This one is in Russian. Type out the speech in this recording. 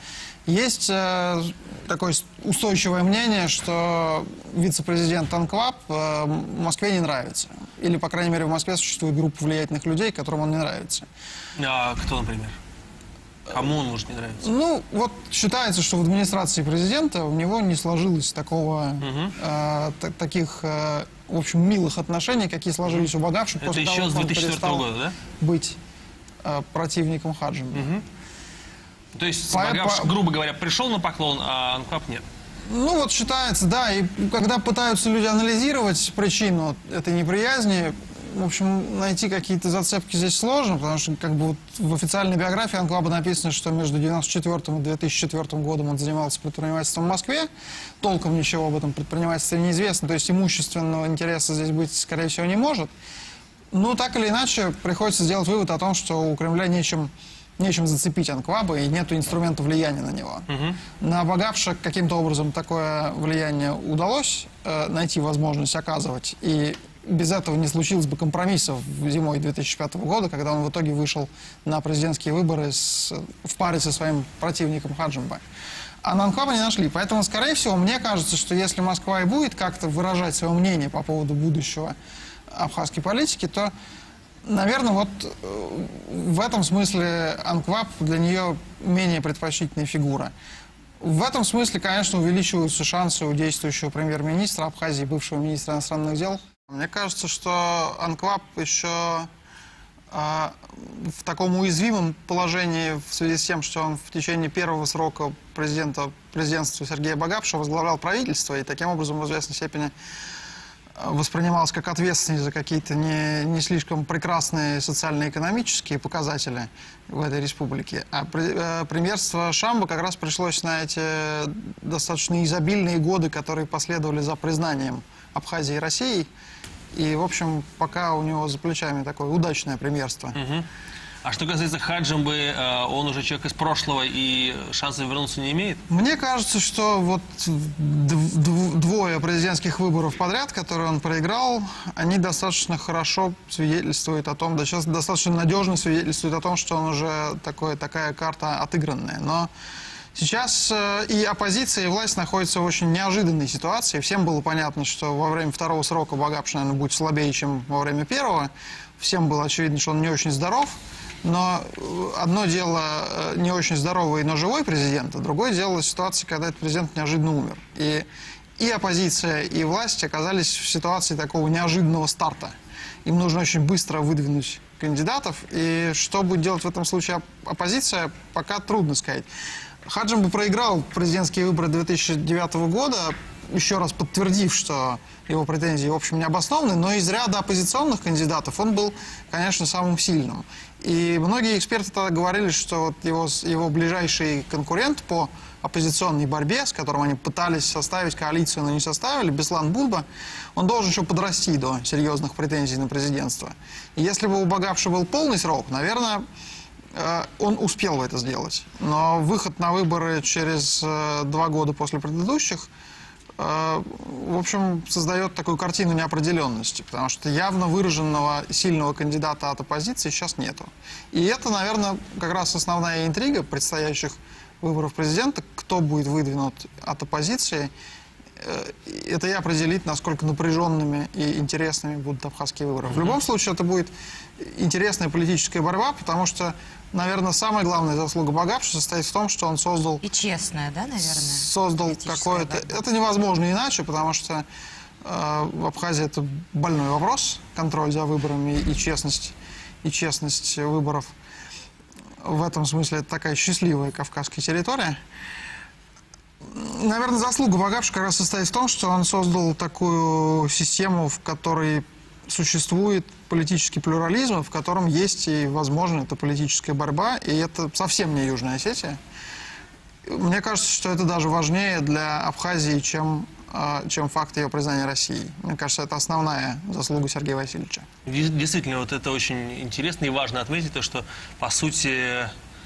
Есть э, такое устойчивое мнение, что вице-президент Анкваб э, Москве не нравится. Или, по крайней мере, в Москве существует группа влиятельных людей, которым он не нравится. А кто, например? Кому он может не нравиться? Ну, вот считается, что в администрации президента у него не сложилось такого, э, та- таких, э, в общем, милых отношений, какие сложились у Багавши Это после еще того, с как он 2004 перестал года, да? быть э, противником Хаджима. То есть, По- Багавш, по- грубо говоря, пришел на поклон, а Анклап нет. Ну вот считается, да, и когда пытаются люди анализировать причину этой неприязни, в общем, найти какие-то зацепки здесь сложно, потому что как бы вот в официальной биографии Анклаба написано, что между 1994 и 2004 годом он занимался предпринимательством в Москве. Толком ничего об этом предпринимательстве неизвестно, то есть имущественного интереса здесь быть, скорее всего, не может. Ну, так или иначе, приходится сделать вывод о том, что у Кремля нечем, нечем зацепить Анкваба и нет инструмента влияния на него. На Багавша каким-то образом такое влияние удалось э, найти возможность оказывать. И без этого не случилось бы компромиссов зимой 2005 года, когда он в итоге вышел на президентские выборы с- в паре со своим противником Хаджимбой. А на Анкваба не нашли. Поэтому, скорее всего, мне кажется, что если Москва и будет как-то выражать свое мнение по поводу будущего абхазской политики, то Наверное, вот э, в этом смысле Анкваб для нее менее предпочтительная фигура. В этом смысле, конечно, увеличиваются шансы у действующего премьер-министра Абхазии, бывшего министра иностранных дел. Мне кажется, что Анкваб еще а, в таком уязвимом положении в связи с тем, что он в течение первого срока президента, президентства Сергея Багапша возглавлял правительство и таким образом в известной степени э, воспринимался как ответственный за какие-то не, не слишком прекрасные социально-экономические показатели в этой республике. А э, премьерство Шамба как раз пришлось на эти достаточно изобильные годы, которые последовали за признанием Абхазии и России. И, в общем, пока у него за плечами такое удачное премьерство. А что касается Хаджимбы, э, он уже человек из прошлого и шансов вернуться не имеет? Мне кажется, что вот дв- дв- двое президентских выборов подряд, которые он проиграл, они достаточно хорошо свидетельствуют о том, да, сейчас достаточно надежно свидетельствуют о том, что он уже такой, такая карта отыгранная. Но сейчас э, и оппозиция, и власть находятся в очень неожиданной ситуации. Всем было понятно, что во время второго срока Багапш, наверное, будет слабее, чем во время первого. Всем было очевидно, что он не очень здоров. Но э, одно дело э, не очень здоровый, но живой президент, а другое дело ситуация, когда этот президент неожиданно умер. И, и оппозиция, и власть оказались в ситуации такого неожиданного старта. Им нужно очень быстро выдвинуть кандидатов. И что будет делать в этом случае оп- оппозиция, пока трудно сказать. Хаджимба проиграл президентские выборы 2009 года, еще раз подтвердив, что его претензии, в общем, не обоснованы, но из ряда оппозиционных кандидатов он был, конечно, самым сильным. И многие эксперты тогда говорили, что вот его, его ближайший конкурент по оппозиционной борьбе, с которым они пытались составить коалицию, но не составили, Беслан Бульба, он должен еще подрасти до серьезных претензий на президентство. И если бы у Багапши был полный срок, наверное, он успел это сделать. Но выход на выборы через э, два года после предыдущих, э, в общем, создает такую картину неопределенности, потому что явно выраженного сильного кандидата от оппозиции сейчас нету. И это, наверное, как раз основная интрига предстоящих выборов президента, кто будет выдвинут от оппозиции, э, это и определит, насколько напряженными и интересными будут абхазские выборы. В любом случае, это будет интересная политическая борьба, потому что, наверное, самая главная заслуга Багапши состоит в том, что он создал И честная, да, наверное? создал какое-то... Это невозможно иначе, потому что э, в Абхазии это больной вопрос, контроль за выборами и честность, и честность выборов. В этом смысле это такая счастливая кавказская территория. Наверное, заслуга Багапши как раз состоит в том, что он создал такую систему, в которой существует политический плюрализм, в котором есть и, возможно, эта политическая борьба, и это совсем не Южная Осетия. Мне кажется, что это даже важнее для Абхазии, чем, э, чем факт ее признания Россией. Мне кажется, это основная заслуга Сергея Васильевича. Действительно, вот это очень интересно и важно отметить, то, что, по сути,